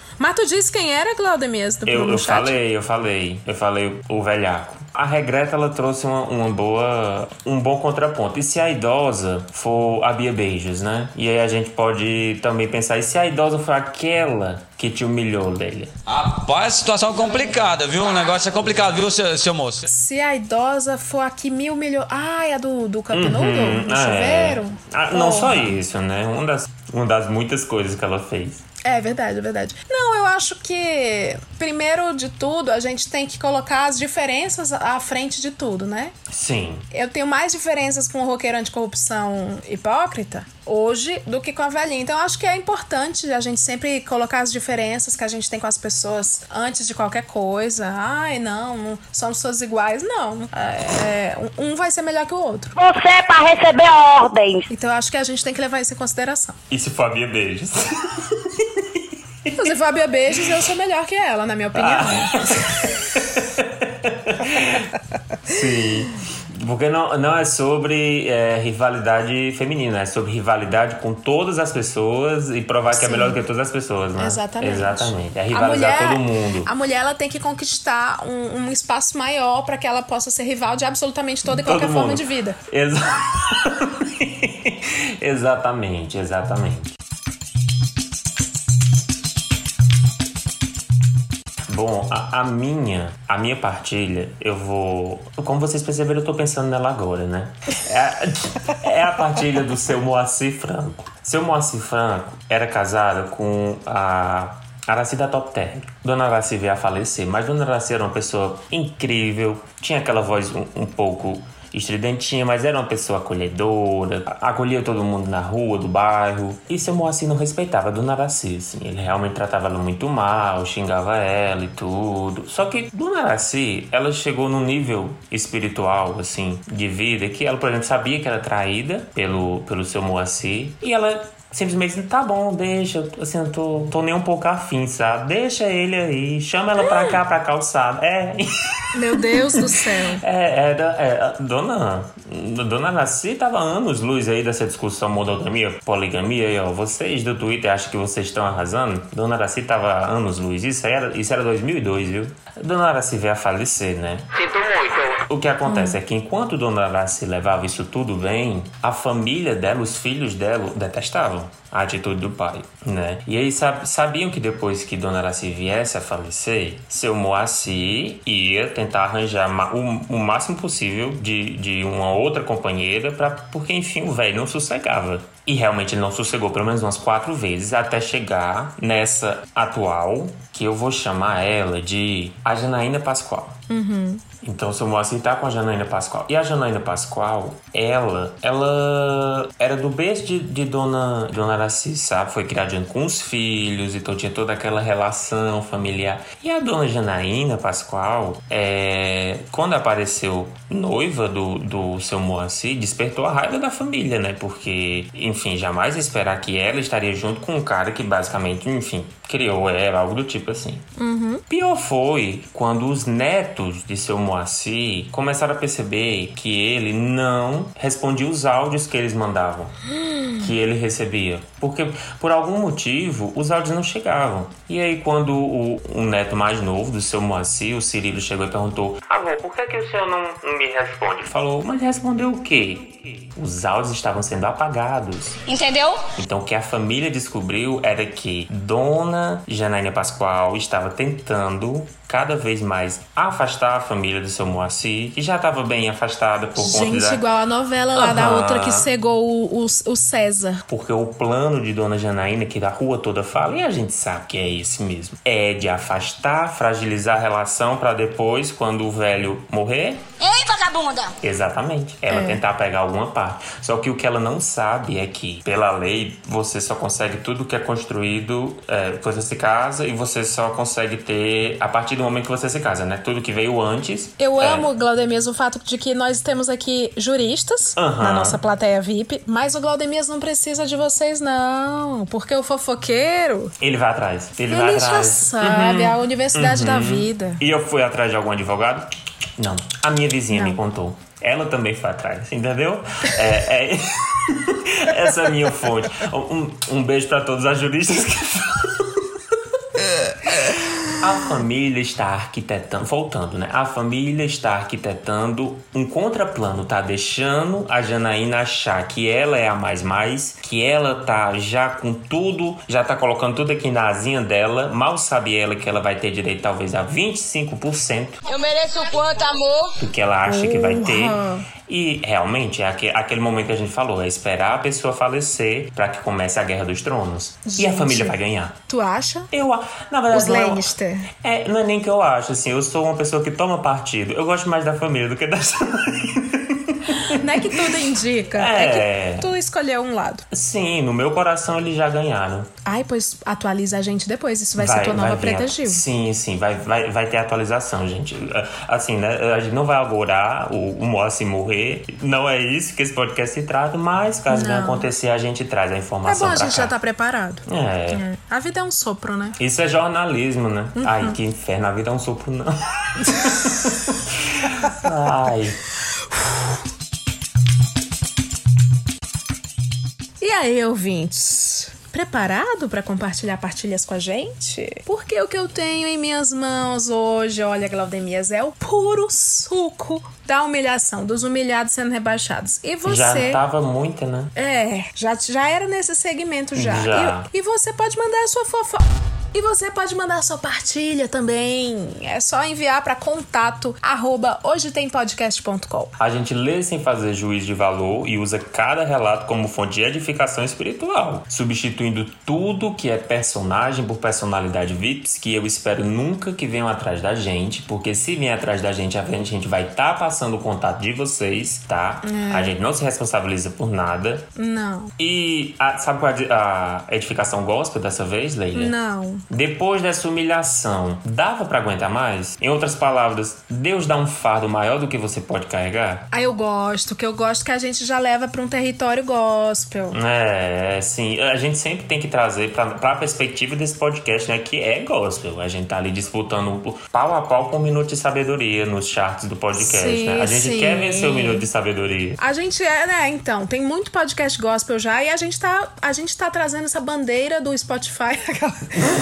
Mas tu disse quem era, Glaudemias, do Eu, eu chat? falei, eu falei, eu falei o velhaco. A regreta ela trouxe uma, uma boa, um bom contraponto. E se a idosa for a Bia Beijos, né? E aí a gente pode também pensar, e se a idosa for aquela que te humilhou, Lélia? Rapaz, situação complicada, viu? O negócio é complicado, viu, seu, seu moço? Se a idosa for aqui mil milhões. Ah, é a do, do Cup Uhum, Noodle? Do é. chuveiro? Ah, não só isso, né? Uma das, uma das muitas coisas que ela fez. É verdade, é verdade. Não, eu acho que, primeiro de tudo, a gente tem que colocar as diferenças à frente de tudo, né? Sim. Eu tenho mais diferenças com o roqueiro anticorrupção hipócrita hoje do que com a velhinha. Então, eu acho que é importante a gente sempre colocar as diferenças que a gente tem com as pessoas antes de qualquer coisa. Ai, não, não somos todos iguais. Não. É, um um vai ser melhor que o outro. Você é pra receber ordens. Então, eu acho que a gente tem que levar isso em consideração. E se for a Bia Beijos? For a Bia Beijos, eu sou melhor que ela, na minha opinião. Sim. Porque não, não é sobre é, rivalidade feminina, é sobre rivalidade com todas as pessoas e provar que é Sim. melhor do que todas as pessoas, né? Exatamente. Exatamente. É A rivalizar todo mundo. A mulher ela tem que conquistar um, um espaço maior para que ela possa ser rival de absolutamente toda e Todo qualquer forma mundo. de vida. Exatamente. exatamente, exatamente. Bom, a, a minha, a minha partilha, eu vou. Como vocês perceberam, eu tô pensando nela agora, né? É a, é a partilha do seu Moacir Franco. Seu Moacir Franco era casado com a Araci da Top Term. Dona Araci veio a falecer, mas Dona Araci era uma pessoa incrível, tinha aquela voz um, um pouco estridentinha, mas era uma pessoa acolhedora, acolhia todo mundo na rua, do bairro. E seu Moacir não respeitava a Dona Araci, assim. Ele realmente tratava ela muito mal, xingava ela e tudo. Só que Dona Araci, ela chegou num nível espiritual, assim, de vida, que ela, por exemplo, sabia que era traída pelo, pelo seu Moacir. E ela simplesmente tá bom, deixa, assim, eu tô, tô nem um pouco afim, sabe? Deixa ele aí, chama ela pra cá, pra calçada. É. Meu Deus do céu. É, era, é, a dona, dona Nasci tava anos luz aí dessa discussão monogamia, poligamia aí, ó. Vocês do Twitter acham que vocês estão arrasando? Dona Nasci tava anos luz. Isso era, isso era 2002, viu? Dona Araci veio a falecer, né? Sinto muito. O que acontece é que enquanto Dona Araci levava isso tudo bem, a família dela, os filhos dela, detestavam a atitude do pai, né? E aí sab- sabiam que depois que Dona Araci viesse a falecer, seu Moacir ia tentar arranjar o, o máximo possível de, de uma outra companheira, pra, porque enfim o velho não sossegava. E realmente ele não sossegou pelo menos umas quatro vezes até chegar nessa atual, que eu vou chamar ela de a Janaína Pascoal. Uhum. Então, o seu Moacir tá com a Janaína Pascoal. E a Janaína Pascoal, ela, ela era do berço de, de Dona, Dona Araci, sabe? Foi criada com os filhos, então tinha toda aquela relação familiar. E a Dona Janaína Pascoal, é, quando apareceu noiva do, do seu Moacir, despertou a raiva da família, né? Porque, enfim, jamais esperar que ela estaria junto com um cara que basicamente, enfim, criou ela, algo do tipo assim. Uhum. Pior foi quando os netos de seu Moacir começaram a perceber que ele não respondia os áudios que eles mandavam, que ele recebia. Porque, por algum motivo, os áudios não chegavam. E aí, quando o, o neto mais novo do seu Moacir, o Cirilo, chegou e perguntou: Avô, por que, que o senhor não, não me responde? Ele falou: Mas respondeu o quê? Os áudios estavam sendo apagados. Entendeu? Então, o que a família descobriu era que dona Janaína Pascoal estava tentando cada vez mais afastar a família do seu Moacir, que já estava bem afastada por conta Gente, da... igual a novela lá da Aham. outra que cegou o, o, o César. Porque o plano de Dona Janaína, que a rua toda fala, e a gente sabe que é esse mesmo, é de afastar, fragilizar a relação para depois, quando o velho morrer, Ei, vagabunda! Exatamente. Ela É. tentar pegar alguma parte. Só que o que ela não sabe é que, pela lei, você só consegue tudo que é construído, é, você se casa e você só consegue ter a partir do momento que você se casa, né? Tudo que veio antes. Eu é, amo, Glaudemias, o fato de que nós temos aqui juristas Aham. na nossa plateia VIP, mas o Glaudemias não precisa de vocês, não. Porque o fofoqueiro, Ele vai atrás. Ele, vai ele já atrás. sabe, a universidade da Uhum. vida. E eu fui atrás de algum advogado? Não. A minha vizinha Não. me contou. Ela também foi atrás, entendeu? É, é- Essa é a minha fonte. Um, um beijo pra todos as juristas que A família está arquitetando, voltando, né? A família está arquitetando um contraplano, tá deixando a Janaína achar que ela é a mais mais, que ela tá já com tudo, já tá colocando tudo aqui na asinha dela, mal sabe ela que ela vai ter direito talvez a 25% Eu mereço o quanto, amor? do que ela acha que vai ter. E realmente é aque- aquele momento que a gente falou, é esperar a pessoa falecer pra que comece a Guerra dos Tronos. E a Gente. família vai ganhar. Tu acha? Eu, a- na verdade, Os não é- É, não é nem que eu acho, assim, eu sou uma pessoa que toma partido. Eu gosto mais da família do que da Não é que tudo indica, É. é, que tu escolheu um lado. Sim, no meu coração eles já ganharam. Ai, pois atualiza a gente depois, isso vai, ser tua nova Preta Gil. Sim, sim, vai, vai, vai ter atualização, gente. Assim, né? A gente não vai agorar o, o Moacir morrer. Não é isso que esse podcast se trata, mas caso venha Não. acontecer, a gente traz a É informação bom a gente cá. já tá preparado. É. É. A vida é um sopro, né? Isso é jornalismo, né? Uhum. Ai, que inferno, a vida é um sopro, não. Ai. E aí, ouvintes? Preparado para compartilhar partilhas com a gente? Porque o que eu tenho em minhas mãos hoje, olha, Glaudemias, é o puro suco da humilhação, dos humilhados sendo rebaixados. E você. Já tava muita, né? É, já, já era nesse segmento já. Já. E, e você pode mandar a sua fofo... E você pode mandar sua partilha também. É só enviar para contato arroba hojetempodcast.com. A gente lê sem fazer juízo de valor e usa cada relato como fonte de edificação espiritual, substituindo tudo que é personagem por personalidade VIPs, que eu espero nunca que venham atrás da gente, porque se vier atrás da gente, a gente vai estar passando o contato de vocês, tá? É. A gente não se responsabiliza por nada. Não. E a- sabe qual é a edificação gospel dessa vez, Leila? Não. Depois dessa humilhação, dava pra aguentar mais? Em outras palavras, Deus dá um fardo maior do que você pode carregar? Aí eu gosto, que eu gosto que a gente já leva para um território gospel. É, sim. A gente sempre tem que trazer pra, pra perspectiva desse podcast, né? Que é gospel. A gente tá ali disputando pau a pau com o Minuto de Sabedoria nos charts do podcast, Sim, né? A gente sim. quer vencer o Minuto de Sabedoria. A gente é, né? Então, tem muito podcast gospel já e a gente tá, a gente tá trazendo essa bandeira do Spotify